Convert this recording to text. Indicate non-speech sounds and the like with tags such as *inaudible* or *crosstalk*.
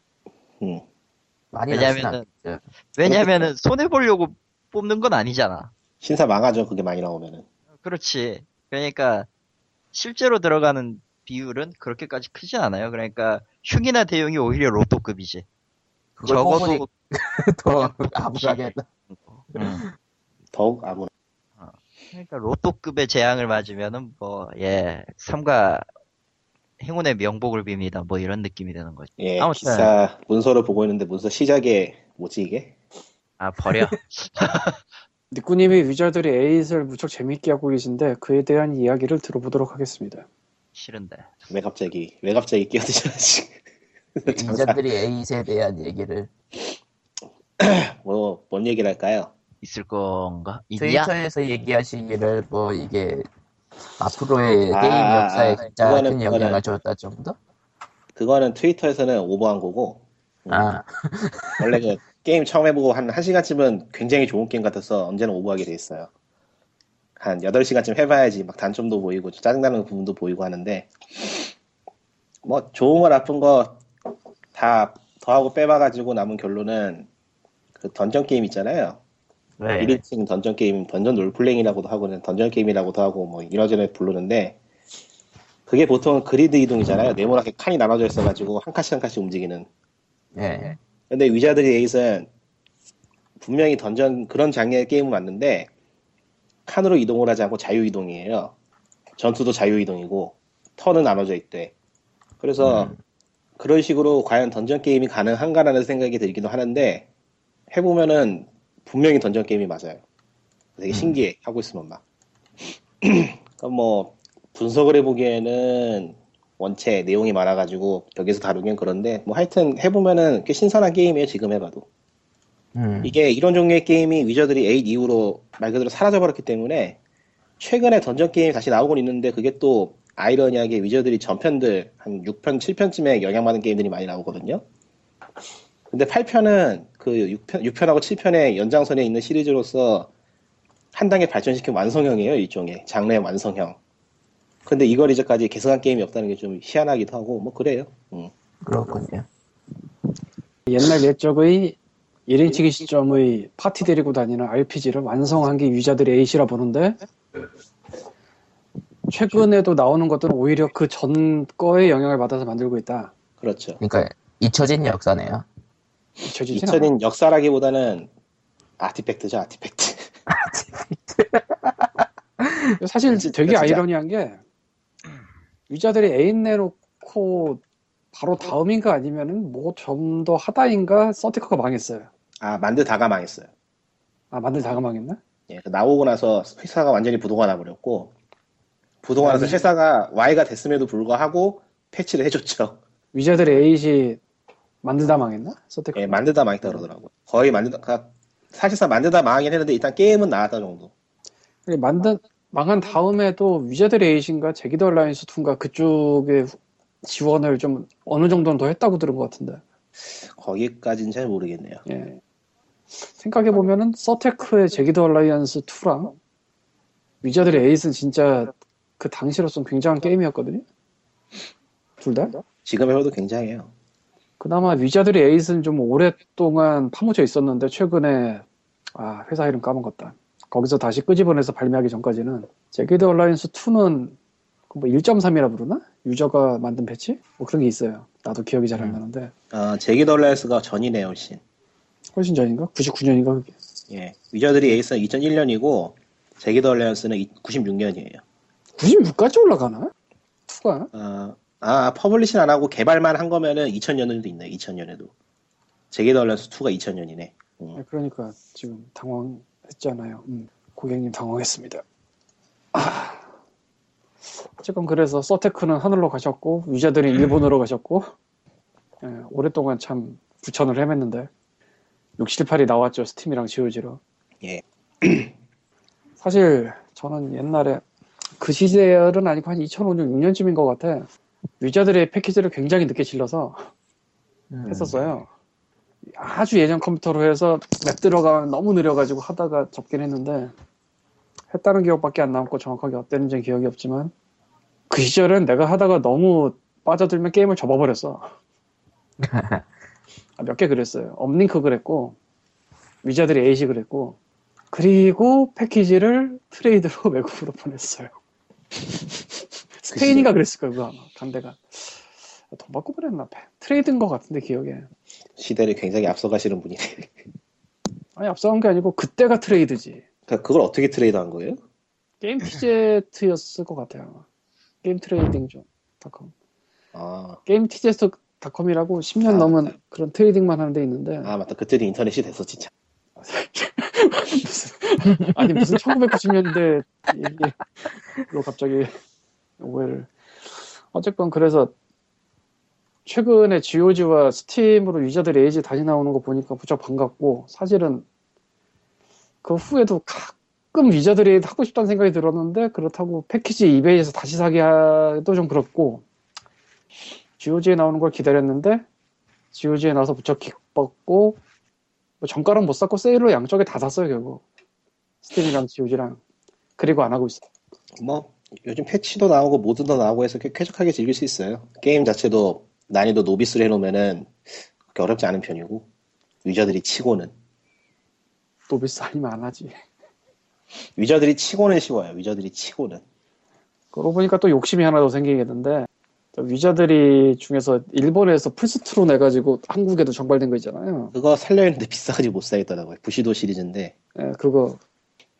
음. 많이 왜냐면은- 나진 않겠죠. 왜냐면은 손해 보려고 뽑는 건 아니잖아 신사 망하죠 그게 많이 나오면은. 그렇지 그러니까 실제로 들어가는 비율은 그렇게까지 크진 않아요 그러니까 흉이나 대용이 오히려 로또급이지 그걸 뽑으니 적어도 그 *laughs* 더 *laughs* 암울하겠다. 음. 더욱 아무나. 그러니까 로또급의 재앙을 맞으면은 뭐예 삼가 행운의 명복을 빕니다 뭐 이런 느낌이 드는 거지 예, 아무튼. 기사 문서를 보고 있는데 문서 시작에 뭐지 이게? 아 버려 니꾸님이 위저들이 에잇을 무척 재밌게 하고 계신데 그에 대한 이야기를 들어보도록 하겠습니다. *laughs* 싫은데 왜 갑자기 왜 갑자기 끼어드셨지? *laughs* 인자들이 에잇에 대한 얘기를 뭐뭔 얘기를 할까요? 있을 건가 있냐 트위터에서 얘기하시기를 뭐 이게 앞으로의 아, 게임 역사에 아, 진짜 그거는- 큰 영향을 그거는- 줬다 정도? 그거는 트위터에서는 오버한 거고 아, 원래 그 게임 처음 해보고 한 1시간쯤은 굉장히 좋은 게임 같아서 언제나 오버하게 돼 있어요. 한 8시간쯤 해봐야지 막 단점도 보이고 좀 짜증나는 부분도 보이고 하는데 뭐 좋은 거 나쁜 거 다 더하고 빼봐가지고 남은 결론은 그 던전 게임 있잖아요. 네. 1인칭 던전 게임, 던전 롤플레잉이라고도 하고 는 던전 게임이라고도 하고 뭐 이러저러 부르는데 그게 보통 그리드 이동이잖아요. 네모나게 칸이 나눠져 있어가지고 한 칸씩 한 칸씩 움직이는 예. 근데 위자드리 에잇은 분명히 던전 그런 장르의 게임은 맞는데 칸으로 이동을 하지 않고 자유 이동이에요. 전투도 자유 이동이고 턴은 나눠져 있대. 그래서 음. 그런 식으로 과연 던전 게임이 가능한가라는 생각이 들기도 하는데 해보면은 분명히 던전 게임이 맞아요. 되게 신기해 하고 있으면 막. *clears throat* 그러니까 뭐 분석을 해보기에는 원체 내용이 많아가지고 여기서 다루긴 그런데 뭐 하여튼 해보면은 꽤 신선한 게임이에요 지금 해봐도. 음. 이게 이런 종류의 게임이 위저들이 8 이후로 말 그대로 사라져버렸기 때문에 최근에 던전 게임이 다시 나오고 있는데 그게 또 아이러니하게 위저들이 전편들 한 6편, 7편쯤에 영향받은 게임들이 많이 나오거든요. 근데 8편은 그 6편, 6편하고 7편의 연장선에 있는 시리즈로서 한 단계 발전시킨 완성형이에요. 일종의 장르의 완성형. 근데 이걸 이제까지 개선한 게임이 없다는 게 좀 희한하기도 하고 뭐 그래요. 음. 그렇군요. 옛날 옛적의 1인칭 시점의 파티 데리고 다니는 RPG를 완성한 게 위자들의 에잇이라 보는데 최근에도 나오는 것들은 오히려 그 전 거에 영향을 받아서 만들고 있다. 그렇죠. 그러니까 잊혀진 역사네요. 잊혀지진 않아. 이천인 역사라기보다는 아티팩트죠. 아티팩트. 사실 진짜, 되게 진짜. 아이러니한 게 유자들이 애인 내놓고 바로 다음인가 아니면은 뭐 좀 더 하다인가 서티커가 망했어요. 아 만드다가 망했어요. 아 만들 다가 망했나? 예, 그 나오고 나서 회사가 완전히 부도가 나버렸고 부도가 나서 아니. 회사가 Y가 됐음에도 불구하고 패치를 해줬죠. 위자들의 에잇이 만들다 망했나? 서티커. 예, 만드다 망했다 그러더라고요. 거의 만드다 가- 사실상 만드다 망하긴 했는데 일단 게임은 나왔다 정도. 그리고 예, 만든 망한 다음에도 위자들의 에잇인가 제기도 얼라이언스 2인가 그쪽에 후- 지원을 좀 어느 정도는 더 했다고 들은 것 같은데. 거기까지는 잘 모르겠네요. 예. 생각해 보면은 서테크의 제기도 얼라이언스 2랑 위자들의 에잇은 진짜 그 당시로선 굉장한 게임이었거든요. 둘 다. 지금 해봐도 굉장해요. 그나마 위자들의 에잇은 좀 오랫동안 파묻혀 있었는데 최근에 아 회사 이름 까먹었다. 거기서 다시 끄집어내서 발매하기 전까지는 제기도 얼라이언스 2는 뭐 1.3이라 부르나? 유저가 만든 패치? 뭐 그런 게 있어요. 나도 기억이 잘 안 음. 나는데 아, 제기덜라이스가 전이네요, 훨씬. 훨씬 전인가? 99년인가 그게. 예, 위저들이 에이스는 2001년이고 제기덜라이스는 96년이에요. 96까지 올라가나? 2가? 아, 아, 퍼블리싱 안 하고 개발만 한 거면은 2000년에도 있네. 2000년에도. 제기덜라이스 2가 2000년이네. 네, 그러니까 지금 당황했잖아요. 음, 고객님 당황했습니다. 지금 그래서 서테크는 하늘로 가셨고 위자들이 일본으로 가셨고 예, 오랫동안 참 부천을 헤맸는데 678이 나왔죠 스팀이랑 지오지로 예. *clears throat* 사실 저는 옛날에 그 시절은 아니고 한 2005년 6년쯤인 것 같아 위자들의 패키지를 굉장히 늦게 질러서 음. 했었어요. 아주 예전 컴퓨터로 해서 맵 들어가면 너무 느려가지고 하다가 접긴 했는데 했다는 기억밖에 안 남고 정확하게 어땠는지는 기억이 없지만 그 시절은 내가 하다가 너무 빠져들면 게임을 접어버렸어. 아, 몇 개 그랬어요. 업링크 그랬고 위자들이 에이시 그랬고 그리고 패키지를 트레이드로 *laughs* 외국으로 보냈어요. 스페인인가 그랬을 거예요, 그거 아마. 간대가. 돈 받고 그랬나? 봐. 트레이드인 것 같은데, 기억에. 시대를 굉장히 앞서가시는 분이네. *laughs* 아니, 앞서간 게 아니고, 그때가 트레이드지. 그러니까 그걸 어떻게 트레이드한 거예요? 게임 티제트였을 것 같아요, 아마. 게임 트레이딩 좀. 닷컴. 아, 게임 티제트 닷컴이라고 10년 아. 넘은 그런 트레이딩만 하는 데 있는데. 아 맞다. 그때도 인터넷이 됐었지. 참. 무슨- 아니 무슨 1990년대 얘기로 갑자기 오해를 어쨌건 그래서 최근에 GOG와 스팀으로 유저들이 에이지 다시 나오는 거 보니까 무척 반갑고 사실은 그 후에도 가끔 유저들이 하고 싶다는 생각이 들었는데 그렇다고 패키지 이베이에서 다시 사기 하도 좀 그렇고 GOG에 나오는 걸 기다렸는데 GOG에 나와서 무척 기뻤고 뭐 정가로 못 샀고 세일로 양쪽에 다 샀어요 결국 스팀이랑 지오지랑 그리고 안 하고 있어 뭐 요즘 패치도 나오고 모드도 나오고 해서 꽤 쾌적하게 즐길 수 있어요. 게임 자체도 난이도 노비스로 해놓으면은 그렇게 어렵지 않은 편이고 위저들이 치고는 노비스 아니면 안 하지 위저들이 치고는 쉬워요. 위저들이 치고는 그러고 보니까 또 욕심이 하나 더 생기겠는데 저 위자들이 중에서 일본에서 플스2로 내가지고 한국에도 정발된 거 있잖아요 그거 살려 했는데 *laughs* 비싸가지고 못 사겠더라고요. 부시도 시리즈인데 예, 그거